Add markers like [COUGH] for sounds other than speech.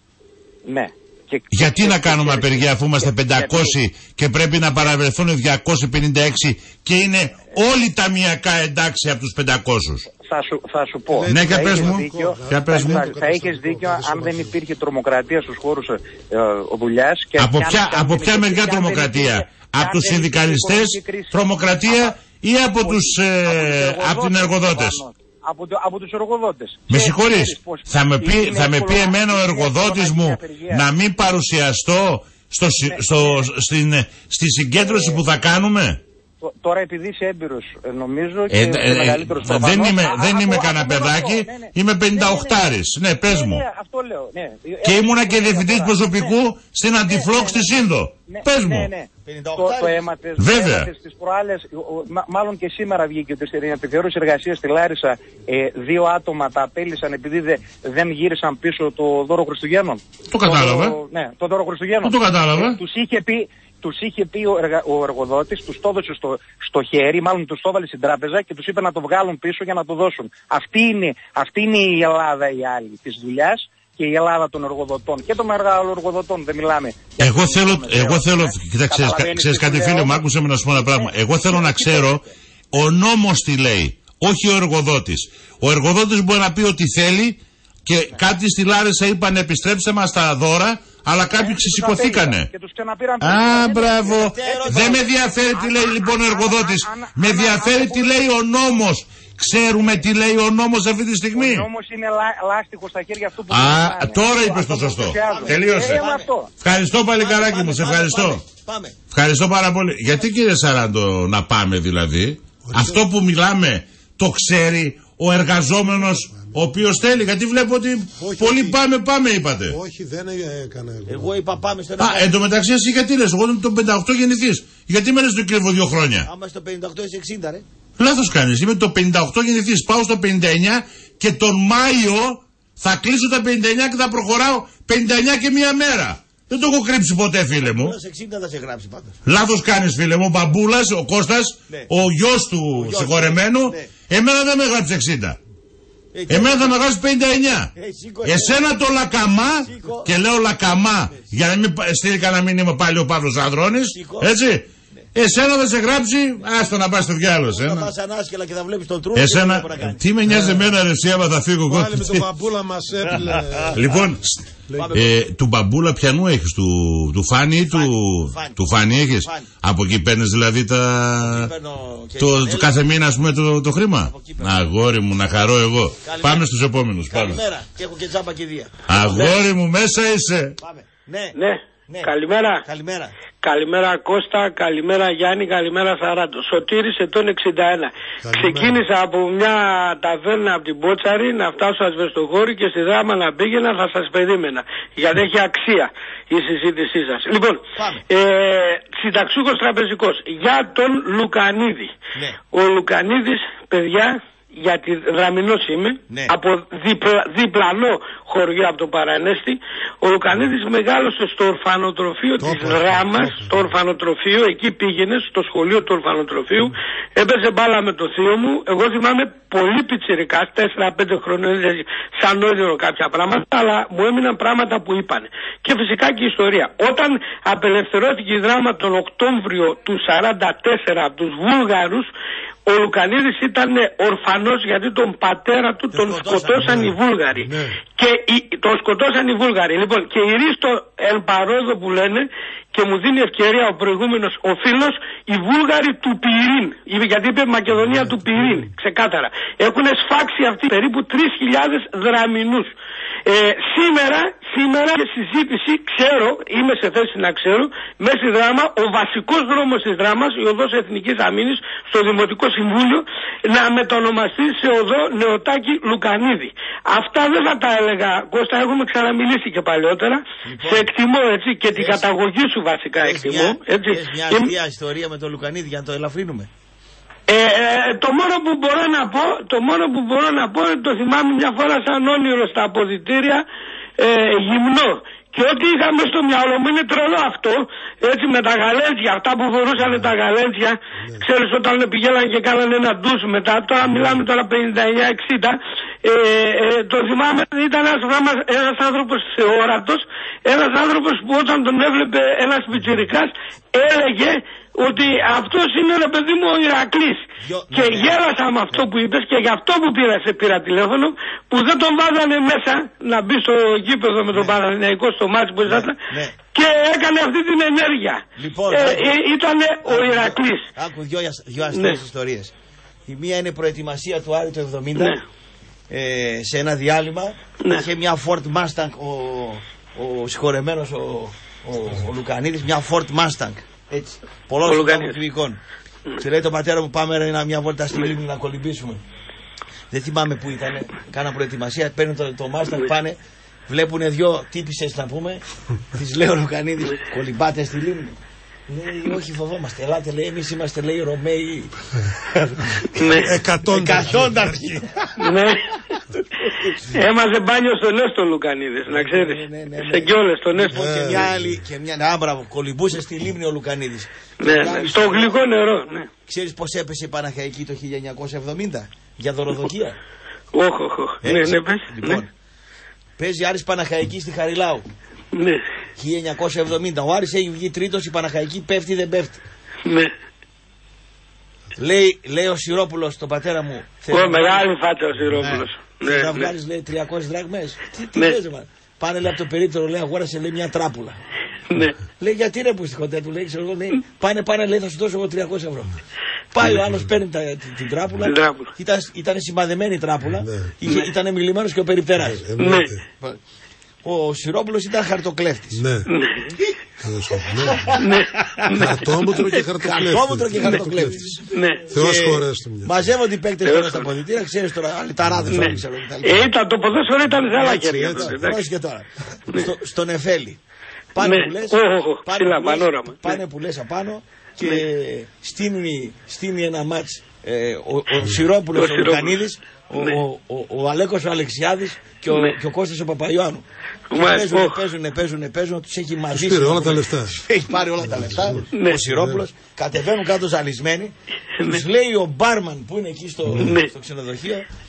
Ναι. Και, Γιατί και- να και- κάνουμε και- απεργία αφού είμαστε 500 και πρέπει να παραβρεθούν 256 και είναι όλοι ταμιακά εντάξει από τους 500. Θα σου, θα σου πω. Ναι, για Θα πες είχες μου. δίκιο- Για πες θα, μου. θα, θα είχες δίκιο αν δεν υπήρχε τρομοκρατία στους χώρους ε, ε, δουλειάς. Και Από και αν- ποια, και αν από δεν ποια υπήρχε- μεριά και αν δεν τρομοκρατία; υπήρχε- και Από αν τους δεν υπήρχε συνδικαλιστές οικονομική κρίση. τρομοκρατία ή από τους, ε, από την εργοδότες. Προφανώς. Από, το, από τους εργοδότες. Με Και συγχωρείς. ξέρεις πως Θα με πει, είναι θα με πει εύκολο να- εμένα ο είναι εργοδότης εύκολο να μου γίνει απεργία. να μην παρουσιαστώ στο, συ- στο, στην, στη συγκέντρωση που θα κάνουμε. Τ- Τώρα επειδή είσαι έμπειρος ε, νομίζω και Ε, και ε, ε, μεγαλύτερος δεν προφανώς, είμαι, α- δεν α- είμαι από- κανένα από μόνο παιδάκι, αυτό, ναι, ναι. είμαι 58 Ναι, πες Ναι, μου. ναι, αυτό λέω, ναι. Και Ε, ήμουνα αυτό και λέω διευθυντής τώρα. προσωπικού στην Αντιφλόξ στη Σύνδο. Ναι, Πες ναι, μου. Ναι. Το, το αίματες, Βέβαια. το αίματες τις προάλλες, ο- ο- μα- μάλλον και σήμερα βγήκε ότι στην επιθεώρηση εργασία στη Λάρισα ε, δύο άτομα τα απέλησαν επειδή δε- δεν γύρισαν πίσω το δώρο Χριστουγέννων. Το κατάλαβα. δώρο- ναι, το δώρο Χριστουγέννων. Πού το κατάλαβα. Ε, τους είχε πει, τους είχε πει ο, εργα, ο εργοδότης, τους το έδωσε στο, στο χέρι, μάλλον τους το έβαλε στην τράπεζα και τους είπε να το βγάλουν πίσω για να το δώσουν. Αυτή είναι, αυτή είναι η Ελλάδα η άλλη της δουλειάς και η Ελλάδα των εργοδοτών και των μεγάλων εργοδοτών. Δεν μιλάμε. για Εγώ τους θέλω, μεσαίους, εγώ θέλω, ε. κοίτα, ξέρεις, Καταλαβαίνεις ξέρεις τι κάτι σου φίλε λέω. μου, άκουσε με να σου πω ένα πράγμα. Εγώ θέλω να ξέρω, ο νόμος τι λέει, όχι ο εργοδότης. Ο εργοδότης μπορεί να πει ό,τι θέλει και κάτι στη Λάρισα είπαν επιστρέψτε μας τα δώρα, αλλά κάποιοι ξεσηκωθήκανε. Και τους ξαναπήραν Α, μπράβο. Δεν με ενδιαφέρει τι λέει λοιπόν ο εργοδότη. Με ενδιαφέρει τι λέει ο νόμο. Ξέρουμε τι λέει ο νόμο αυτή τη στιγμή. Ο νόμος είναι λά, λάστιχο στα χέρια αυτού που Α, δεν τώρα είναι. είπε το Αυτό που σωστό. πλησιάζουν. Τελείωσε. Ε, με αυτό. Ευχαριστώ παλικαράκι μου, σε ευχαριστώ. Πάμε. Ευχαριστώ πάρα πολύ. Γιατί κύριε Σαράντο να πάμε δηλαδή. Αυτό που μιλάμε το ξέρει ο εργαζόμενος ο οποίος θέλει. Γιατί βλέπω ότι πολλοί πάμε πάμε είπατε. Όχι, δεν έκανα εγώ. Εγώ είπα πάμε στο Α, εν τω μεταξύ εσύ γιατί λες, εγώ είμαι το 58 γεννηθείς. Γιατί με λες το κρύβω δύο χρόνια. Άμα στο 58 είσαι 60 ρε. Λάθος κάνεις, είμαι το 58 γεννηθείς, πάω στο 59 και τον Μάιο θα κλείσω τα 59 και θα προχωράω 59 και μία μέρα. Δεν το έχω κρύψει ποτέ φίλε μου. Όλος 60 θα σε γράψει πάντως. Λάθος κάνεις φίλε μου, ο Μπαμπούλας, ο Κώστας, Ναι. ο γιος του γιος συγχωρεμένου, ναι. εμένα δεν με γράψει 60. Ε, Εμένα θα με γράψει 59. Ε, σήκω, Εσένα το λακαμά Σήκω. και λέω λακαμά για να μην πα- στείλει κανένα μήνυμα πάλι ο Παύλος Ανδρώνης Σήκω. έτσι εσένα θα σε γράψει άστο να πας στο διάλογος Θα εσένα πας ανάσκελα και θα βλέπεις τον τρόπο. εσένα τι με νοιάζει εμένα ρε εσύ άμα θα φύγω εγώ Πάλι με τον παππούλα μας έπλε. λοιπόν ε, του μπαμπούλα πιανού έχεις του, του Φάνη ή του, Φάνη. του Φάνη έχεις; Φάνη. από εκεί παίρνεις δηλαδή τα παίρνω και το, την το Έλλη. κάθε μήνα ας πούμε το, το χρήμα; Αγόρι μου να χαρώ εγώ Καλημέρα. πάμε στους επόμενους πάμε Καλημέρα. Και έχω και τζάμπα κηδεία. αγόρι μου μέσα είσαι Πάμε. Ναι. Ναι. Ναι. Καλημέρα. Καλημέρα. Καλημέρα Κώστα, καλημέρα Γιάννη, καλημέρα Σαράντο. Σωτήρης ετών 61. Ξεκίνησα από μια ταβέρνα από την Πότσαρη να φτάσω ασβεστοχώρη και στη δράμα να πήγαινα θα σας περίμενα. Γιατί έχει αξία η συζήτησή σας. Λοιπόν, ε, συνταξούχος τραπεζικός για τον Λουκανίδη. Ναι. Ο Λουκανίδης, παιδιά, γιατί δραμηνός είμαι, Ναι. από διπλα- διπλανό χωριό από το Παρανέστη, ο Λουκανίδης μεγάλωσε στο ορφανοτροφείο της Ράμας, στο ορφανοτροφείο, εκεί πήγαινε στο σχολείο του ορφανοτροφείου, έπαιζε μπάλα με το θείο μου, εγώ θυμάμαι πολύ πιτσιρικάς, 4-5 χρόνια, δηλαδή, σαν όνειρο κάποια πράγματα, αλλά μου έμειναν πράγματα που είπαν. Και φυσικά και η ιστορία. Όταν απελευθερώθηκε η δράμα τον Οκτώβριο του 44 από τους Βούλγαρους, ο Λουκανίδης ήταν ορφανός γιατί τον πατέρα του τον σκοτώσαν οι Βούλγαροι. Και οι- τον σκοτώσαν οι Βούλγαροι. Λοιπόν, και η Ρίστο Ελ Παρόδο που λένε και μου δίνει ευκαιρία ο προηγούμενος ο φίλος οι Βούλγαροι του Πυρήν. Είπε- Γιατί είπε Μακεδονία του Πυρήν, ξεκάθαρα. Έχουν σφάξει αυτοί περίπου 3.000 δραμινούς. Ε, σήμερα, σήμερα και συζήτηση, ξέρω, είμαι σε θέση να ξέρω, μέσα στη δράμα, ο βασικός δρόμος της δράμας, η οδός Εθνικής Αμήνης, στο Δημοτικό Συμβούλιο, να μετονομαστεί σε οδό Νεοτάκη Λουκανίδη. Αυτά δεν θα τα έλεγα, Κώστα, έχουμε ξαναμιλήσει και παλιότερα. Σε εκτιμώ έτσι και την καταγωγή σου βασικά εκτιμώ. Έτσι. Έχεις μια Είμαι- αστεία ιστορία με τον Λουκανίδη για να το ελαφρύνουμε. Ε, ε, το μόνο που μπορώ να πω, το μόνο που μπορώ να πω, είναι το θυμάμαι μια φορά σαν όνειρο στα αποδητήρια ε, γυμνό. Και ό,τι είχαμε στο μυαλό μου είναι τρελό αυτό, έτσι με τα γαλέντια, αυτά που φορούσαν τα γαλέντια, ξέρεις όταν πηγαίναν και κάνανε ένα ντους μετά, τώρα μιλάμε τώρα 59-60, ε, ε, το θυμάμαι ήταν ένας, γράμμα- ένας άνθρωπος θεόρατος, ένας άνθρωπος που όταν τον έβλεπε ένας πιτσιρικάς έλεγε ότι αυτός είναι ρε παιδί μου ο Ηρακλής. Και γέλασα με αυτό που είπες και γι' αυτό που πήρα, σε πήρα τηλέφωνο που δεν τον βάζανε μέσα να μπει στο γήπεδο με τον Παναθηναϊκό στο μάτι που ήσασταν και έκανε αυτή την ενέργεια. Λοιπόν, ε, άκου. ε, ήταν ο Ηρακλής. Άκου δυο, δυο αστείες Ναι. ιστορίες. Η μία είναι η προετοιμασία του Άρη το 70 Ναι. ε, σε ένα διάλειμμα. Είχε μια Ford Mustang ο, ο συγχωρεμένος ο, ο, ο Λουκανίδης, μια Ford Mustang. Έτσι. Ο Πολλών Λουκανίδης. κυβικών. Και λέει το πατέρα μου πάμε ρε, να μια βόλτα στη λίμνη να κολυμπήσουμε. Δεν θυμάμαι που ήταν. Κάνα προετοιμασία, παίρνουν το, το Mustang, πάνε. Βλέπουν δυο τύπησες να πούμε. [LAUGHS] Τις λέει ο Λουκανίδης, κολυμπάτε στη λίμνη. Λέει, όχι φοβόμαστε, ελάτε λέει, εμείς είμαστε λέει Ρωμαίοι. Εκατόνταρχοι. Ναι. Έμαζε μπάνιο στον Έστω Λουκανίδης, να ξέρεις. Σε κιόλες τον Έστω. Και μια άλλη, και μια, ναι, μπράβο, κολυμπούσε στη λίμνη ο Λουκανίδης. Ναι, ναι, στο γλυκό νερό, ναι. Ξέρεις πώς έπεσε η Παναχαϊκή το 1970 για δωροδοκία; Όχι, όχι. Ναι, Έτσι. ναι, πες. Λοιπόν, παίζει Άρης Παναχαϊκή στη Χαριλάου. Ναι. 1970. Ο Άρης έχει βγει τρίτος, η Παναχαϊκή πέφτει δεν πέφτει. Ναι. Λέει, λέει ο Σιρόπουλος, τον πατέρα μου. Ω, μεγάλη φάτα ο Σιρόπουλος. Ναι, Ναι, να ναι. βγάλεις λέει 300 δραγμές. Τι, τι Ναι. λες, μα. Πάνε λέει από το περίπτερο, λέει αγόρασε λέει μια τράπουλα. Ναι. Λέει γιατί ρε που στη κοντέ του, λέει, ξέρω εγώ, λέει, πάνε, πάνε, λέει, θα σου δώσω εγώ 300 ευρώ. Πάει ο άλλος, παίρνει τα, την, την τράπουλα. Την τράπουλα. Ήταν, ήταν σημαδεμένη η τράπουλα. Είχε, ήταν μιλημένος και ο περιπτεράς. Ναι. Ο Σιρόπουλος ήταν χαρτοκλέφτης. Ναι. Ναι. Χαρτόμουτρο και χαρτοκλέφτη. Χαρτόμουτρο και χαρτοκλέφτης. Ναι. Θεός Και χωρέστο μια. Μαζεύονται οι παίκτε Θεός τώρα στα ποδητήρια, ξέρεις τώρα, αλυταράδε Ναι. όλοι ξέρω. κτλ. Ε, ήταν το ποδόσφαιρο ήταν σε άλλα Έτσι, χέρια. έτσι. τότε, εντάξει. Πρόσεχε τώρα. Στο, στον Εφέλη. Πάνε Ναι. που λες, Ω, ω, ω, πάνε ψηλά, που λες, πανόραμα. πάνε Ναι. που λες απάνω και Ναι. στείνει, στείνει ένα μάτς ε, ο, ο Σιρόπουλος, Ο ο Σιρόπουλος. Λουκανίδης, ο, Ναι. ο, ο, ο Αλέκος ο Αλεξιάδης και ο, Ναι. και ο Κώστας ο Παπαϊωάννου. Και Μάλιστα. Παίζουν, Ω. παίζουν, παίζουν, παίζουν, τους έχει μαζί. Τους πήρε όλα τα λεφτά. [LAUGHS] Έχει πάρει όλα τα λεφτά. Ναι. Ο Σιρόπουλος κατεβαίνουν κάτω ζαλισμένοι. Τους λέει ο μπάρμαν που είναι εκεί στο, Ναι. στο ξενοδοχείο.